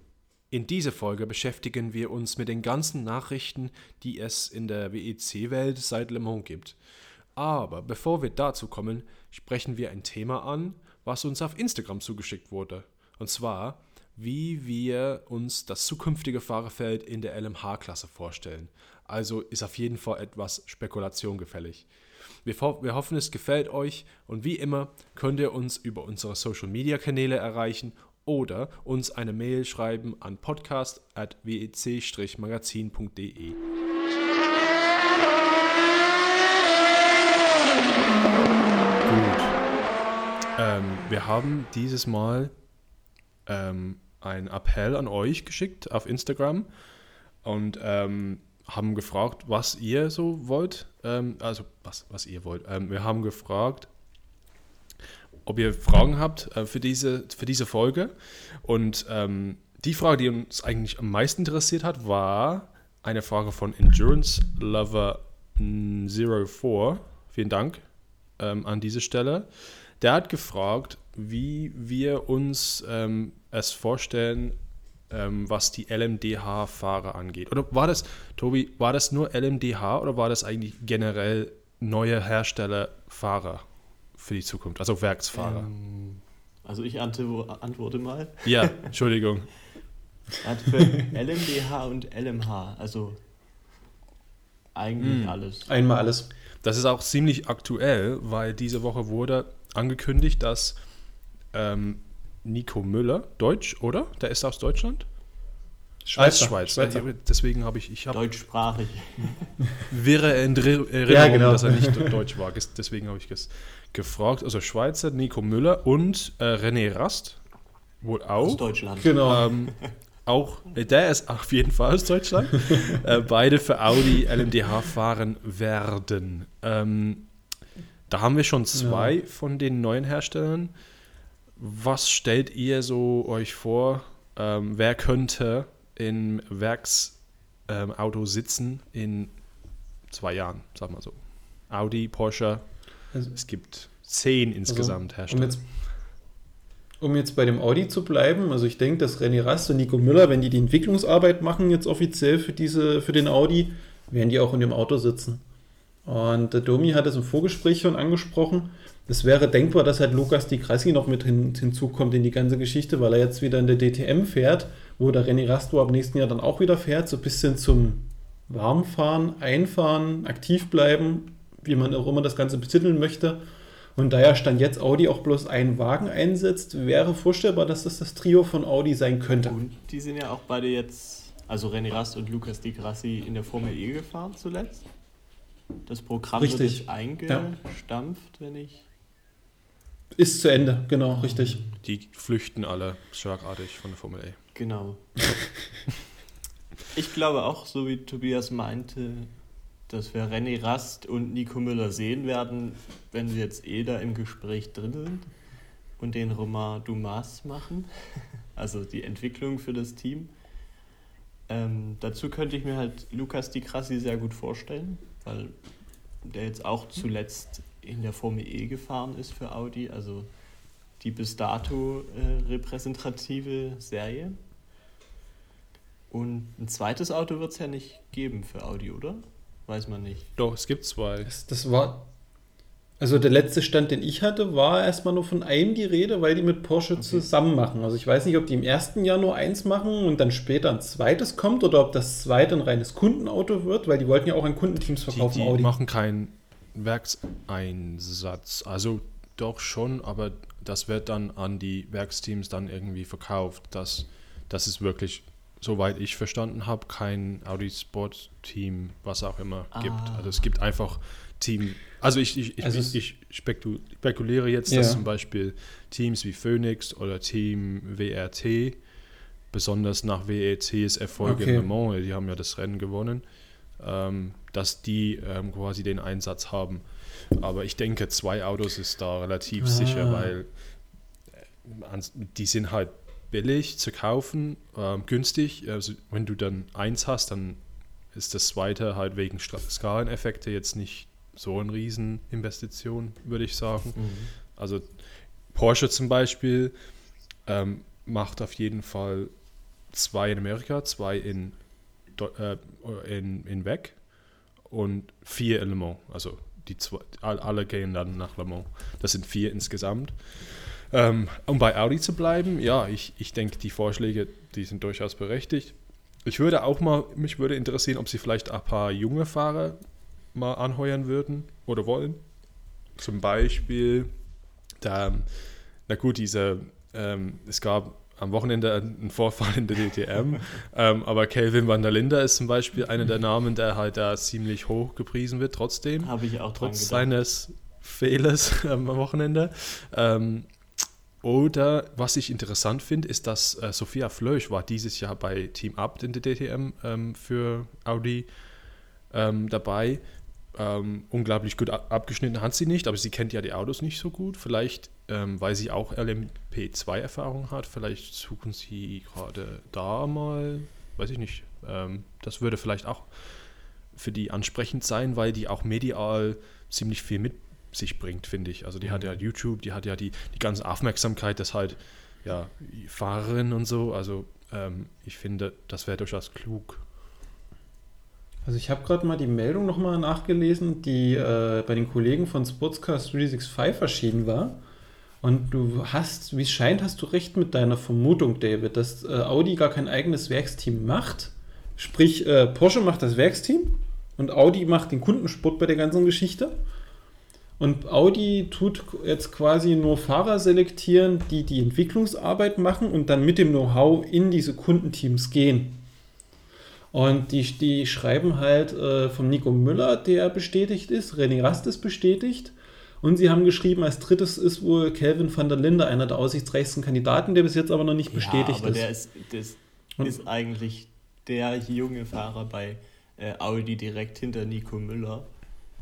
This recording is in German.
In dieser Folge beschäftigen wir uns mit den ganzen Nachrichten, die es in der WEC-Welt seit Le Mans gibt. Aber bevor wir dazu kommen, sprechen wir ein Thema an, was uns auf Instagram zugeschickt wurde. Und zwar, wie wir uns das zukünftige Fahrerfeld in der LMH-Klasse vorstellen. Also ist auf jeden Fall etwas Spekulation gefällig. Wir, wir, hoffen, es gefällt euch und wie immer könnt ihr uns über unsere Social-Media-Kanäle erreichen oder uns eine Mail schreiben an podcast.wec-magazin.de. Gut. Ähm, wir haben dieses Mal ähm, einen Appell an euch geschickt auf Instagram und ähm, haben gefragt, was ihr so wollt. Ähm, also, was, was ihr wollt. Ähm, wir haben gefragt, ob ihr Fragen habt äh, für, diese, für diese Folge. Und ähm, die Frage, die uns eigentlich am meisten interessiert hat, war eine Frage von Endurance Lover 04. Vielen Dank ähm, an diese Stelle. Der hat gefragt, wie wir uns ähm, es vorstellen, ähm, was die LMDH-Fahrer angeht. Oder war das, Tobi, war das nur LMDH oder war das eigentlich generell neue Hersteller-Fahrer für die Zukunft, also Werksfahrer? Ähm, also ich antworte mal. Ja, Entschuldigung. für LMDH und LMH, also eigentlich hm. alles. Einmal alles. Das ist auch ziemlich aktuell, weil diese Woche wurde angekündigt, dass ähm, Nico Müller, Deutsch, oder? Der ist aus Deutschland? Schweiz, Schweiz. Schweizer. Deswegen habe ich, ich hab, Deutschsprachig. Wäre in Erinnerung, ja, genau. dass er nicht Deutsch war. Deswegen habe ich es gefragt. Also Schweizer, Nico Müller und äh, René Rast. Wohl auch. Aus Deutschland. Genau. Ähm, auch, äh, der ist auf jeden Fall aus Deutschland. äh, beide für Audi LMDH fahren werden. Ähm, da haben wir schon zwei ja. von den neuen Herstellern. Was stellt ihr so euch vor? Ähm, wer könnte im Werksauto ähm, sitzen in zwei Jahren, sag mal so? Audi, Porsche. Also, es gibt zehn also, insgesamt also, Hersteller. Um jetzt, um jetzt bei dem Audi zu bleiben, also ich denke, dass René Rast und Nico Müller, wenn die die Entwicklungsarbeit machen, jetzt offiziell für, diese, für den Audi, werden die auch in dem Auto sitzen. Und der Domi hat es im Vorgespräch schon angesprochen. Es wäre denkbar, dass halt Lukas Di Grassi noch mit hin, hinzukommt in die ganze Geschichte, weil er jetzt wieder in der DTM fährt, wo der René Rasto ab nächsten Jahr dann auch wieder fährt, so ein bisschen zum Warmfahren, Einfahren, aktiv bleiben, wie man auch immer das Ganze betiteln möchte. Und da ja Stand jetzt Audi auch bloß einen Wagen einsetzt, wäre vorstellbar, dass das das Trio von Audi sein könnte. Und die sind ja auch beide jetzt, also René Rast und Lukas Di Grassi, in der Formel E gefahren zuletzt. Das Programm richtig. wird eingestampft, ja. wenn ich. Ist zu Ende, genau, richtig. Die flüchten alle schlagartig von der Formel E. Genau. ich glaube auch, so wie Tobias meinte, dass wir René Rast und Nico Müller sehen werden, wenn sie jetzt eh da im Gespräch drin sind und den Romain Dumas machen, also die Entwicklung für das Team. Ähm, dazu könnte ich mir halt Lukas Di Crassi sehr gut vorstellen, weil der jetzt auch zuletzt in der Formel E gefahren ist für Audi, also die bis dato äh, repräsentative Serie. Und ein zweites Auto wird es ja nicht geben für Audi, oder? Weiß man nicht. Doch, es gibt zwei. Das, das war. Also der letzte Stand, den ich hatte, war erstmal nur von einem die Rede, weil die mit Porsche okay. zusammen machen. Also ich weiß nicht, ob die im ersten Jahr nur eins machen und dann später ein zweites kommt oder ob das zweite ein reines Kundenauto wird, weil die wollten ja auch an Kundenteams verkaufen. Die, die Audi. machen keinen Werkseinsatz. Also doch schon, aber das wird dann an die Werksteams dann irgendwie verkauft. Das, das ist wirklich soweit ich verstanden habe, kein Audi Sport Team, was auch immer ah. gibt. Also es gibt einfach Team. Also ich, ich, also ich, ich spekuliere jetzt, ja. dass zum Beispiel Teams wie Phoenix oder Team WRT, besonders nach WECs Erfolge okay. in Le Mans, die haben ja das Rennen gewonnen, ähm, dass die ähm, quasi den Einsatz haben. Aber ich denke, zwei Autos ist da relativ ah. sicher, weil äh, die sind halt billig zu kaufen, ähm, günstig. Also wenn du dann eins hast, dann ist das zweite halt wegen Skaleneffekte jetzt nicht so eine Rieseninvestition, würde ich sagen. Mhm. Also Porsche zum Beispiel ähm, macht auf jeden Fall zwei in Amerika, zwei in, äh, in, in Weg und vier in Le Mans. Also die zwei, all- alle gehen dann nach Le Mans. Das sind vier insgesamt. Ähm, um bei Audi zu bleiben, ja, ich, ich denke, die Vorschläge, die sind durchaus berechtigt. Ich würde auch mal, mich würde interessieren, ob sie vielleicht ein paar junge Fahrer mal anheuern würden oder wollen. Zum Beispiel, da, na gut, diese, ähm, es gab am Wochenende einen Vorfall in der DTM, ähm, aber Kelvin van der Linde ist zum Beispiel einer der Namen, der halt da ziemlich hoch gepriesen wird, trotzdem Habe ich auch dran trotz gedacht. seines Fehlers am Wochenende. Ähm, oder was ich interessant finde, ist, dass äh, Sophia Flösch war dieses Jahr bei Team Abt in der DTM ähm, für Audi ähm, dabei. Ähm, unglaublich gut ab- abgeschnitten hat sie nicht, aber sie kennt ja die Autos nicht so gut. Vielleicht, ähm, weil sie auch LMP2-Erfahrung hat, vielleicht suchen sie gerade da mal, weiß ich nicht. Ähm, das würde vielleicht auch für die ansprechend sein, weil die auch medial ziemlich viel mit sich bringt, finde ich. Also die hat ja YouTube, die hat ja die, die ganze Aufmerksamkeit, das halt, ja, Fahrerin und so. Also ähm, ich finde, das wäre durchaus klug. Also ich habe gerade mal die Meldung nochmal nachgelesen, die äh, bei den Kollegen von Sportscast 365 erschienen war. Und du hast, wie es scheint, hast du recht mit deiner Vermutung, David, dass äh, Audi gar kein eigenes Werksteam macht. Sprich, äh, Porsche macht das Werksteam und Audi macht den Kundensport bei der ganzen Geschichte. Und Audi tut jetzt quasi nur Fahrer selektieren, die die Entwicklungsarbeit machen und dann mit dem Know-how in diese Kundenteams gehen. Und die, die schreiben halt äh, vom Nico Müller, der bestätigt ist, René Rast ist bestätigt. Und sie haben geschrieben, als drittes ist wohl Kelvin van der Linde, einer der aussichtsreichsten Kandidaten, der bis jetzt aber noch nicht bestätigt ja, aber ist. der ist, das Und- ist eigentlich der junge Fahrer bei äh, Audi direkt hinter Nico Müller.